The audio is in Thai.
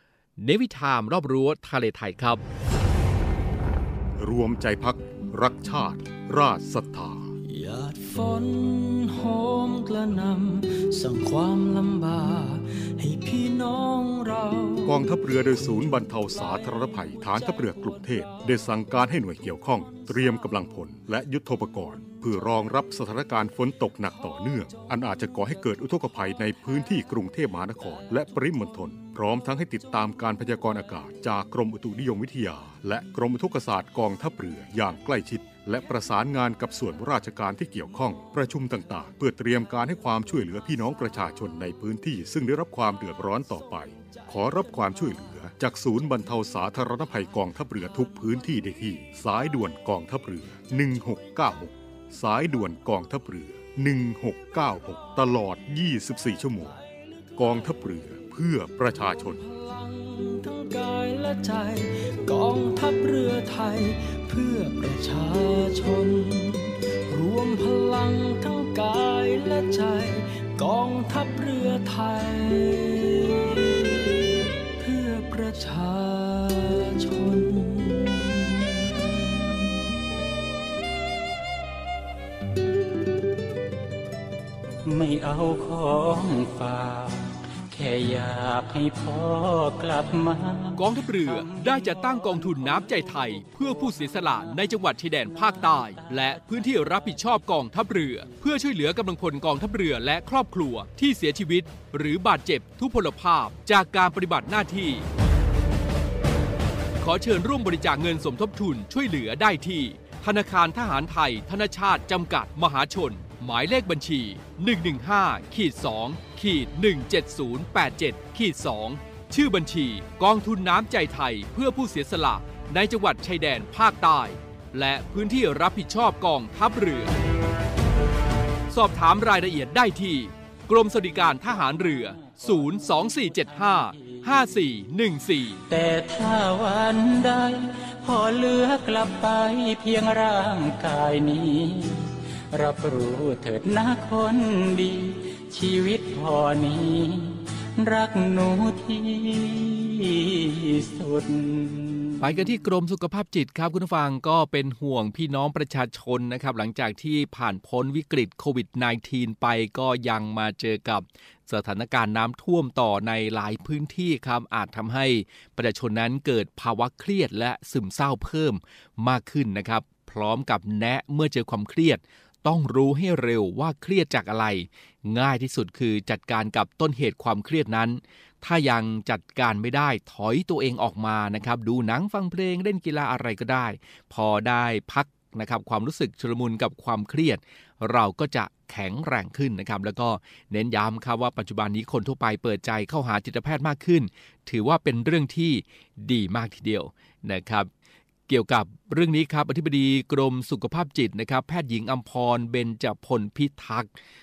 เนวิทามรอบรั้วทะเลไทยครับ รวมใจพักรักชาติ ราชศรัทธา หยาดฝนโหมกระนำสั่งความลำบากให้พี่น้องเรากองทัพเรือโดยศูนย์บรรเทาสาธารณภัยฐานทัพเรือกรุงเทพได้สั่งการให้หน่วยเกี่ยวข้อง เตรียมกำลังพลและยุทโธปกรณ์ เพื่อรองรับสถานการณ์ฝนตกหนักต่อเนื่อง อันอาจจะก่อให้เกิดอุทกภัยในพื้นที่กรุงเทพมหานคร และปริมณฑลพร้อมทั้งให้ติดตามการพยากรณ์อากาศ จากกรมอุตุนิยมวิทยา และกรมอุทกศาสตร์กองทัพเรืออย่างใกล้ชิด และประสานงานกับส่วนราชการที่เกี่ยวข้องประชุมต่างๆ เพื่อเตรียมการให้ความช่วยเหลือพี่น้องประชาชนในพื้นที่ ซึ่งได้รับความเดือดร้อนต่อไป ขอรับความช่วยเหลือ จากศูนย์บรรเทาสาธารณภัยกองทัพเรือทุกพื้นที่ได้ที่ สายด่วนกองทัพเรือ 1696 สายด่วนกองทัพเรือ 1696 ตลอด 24 ชั่วโมง กองทัพเรือเพื่อประชาชน กายและใจ กองทัพเรือไทย เพื่อประชาชน รวมพลังทั้งกายและใจ กองทัพเรือไทย เพื่อประชาชนไม่เอาของฝาก ค่อยากให้พ่อกลับมากองทัพเรือได้จัดตั้งกองทุนน้ำใจไทย เพื่อผู้เสียสละในจังหวัดชายแดนภาคใต้และพื้นที่รับผิดชอบกองทัพเรือ เพื่อช่วยเหลือกำลังพลกองทัพเรือและครอบครัวที่เสียชีวิต หรือบาดเจ็บทุพพลภาพจากการปฏิบัติหน้าที่ ขอเชิญร่วมบริจาคเงินสมทบทุนช่วยเหลือได้ที่ ธนาคารทหารไทย ธนชาติจำกัดมหาชน หมายเลขบัญชี 115 ขีด2ขีด17087ขีด2ชื่อบัญชีกองทุนน้ำใจไทยเพื่อผู้เสียสละในจังหวัดชายแดนภาคใต้ และพื้นที่รับผิดชอบกองทัพเรือ สอบถามรายละเอียดได้ที่ กรมสวัสดิการทหารเรือ 02475 5414 แต่ถ้าวันใดพอเหลือกลับไปเพียงร่างกายนี้ รับรู้เถิดนะคนดี ชีวิตพอนี้ รักหนูที่สุด ไปกันที่กรมสุขภาพจิตครับคุณผู้ฟังก็เป็นห่วงพี่น้องประชาชนนะครับ หลังจากที่ผ่านพ้นวิกฤตโควิด -19 ไปก็ยังมาเจอกับสถานการณ์น้ำท่วมต่อในหลายพื้นที่ครับอาจทำให้ประชาชนนั้นเกิดภาวะเครียดและซึมเศร้าเพิ่มมากขึ้นนะครับ พร้อมกับแนะเมื่อเจอความเครียด ต้องรู้ให้เร็วว่าเครียดจากอะไร ง่ายที่สุดคือจัดการกับต้นเหตุความเครียดนั้น ถ้ายังจัดการไม่ได้ถอยตัวเองออกมานะครับ ดูหนังฟังเพลงเล่นกีฬาอะไรก็ได้ พอได้พักนะครับความรู้สึกชุลมุนกับความเครียด เราก็จะแข็งแรงขึ้นนะครับแล้วก็เน้นย้ำครับว่าปัจจุบันนี้คนทั่วไปเปิดใจเข้าหาจิตแพทย์มากขึ้น ถือว่าเป็นเรื่องที่ดีมากทีเดียวนะครับ เกี่ยวกับเรื่องนี้ครับอธิบดีกรมสุขภาพจิตนะครับแพทย์หญิงอัมพรเบญจพลพิทักษ์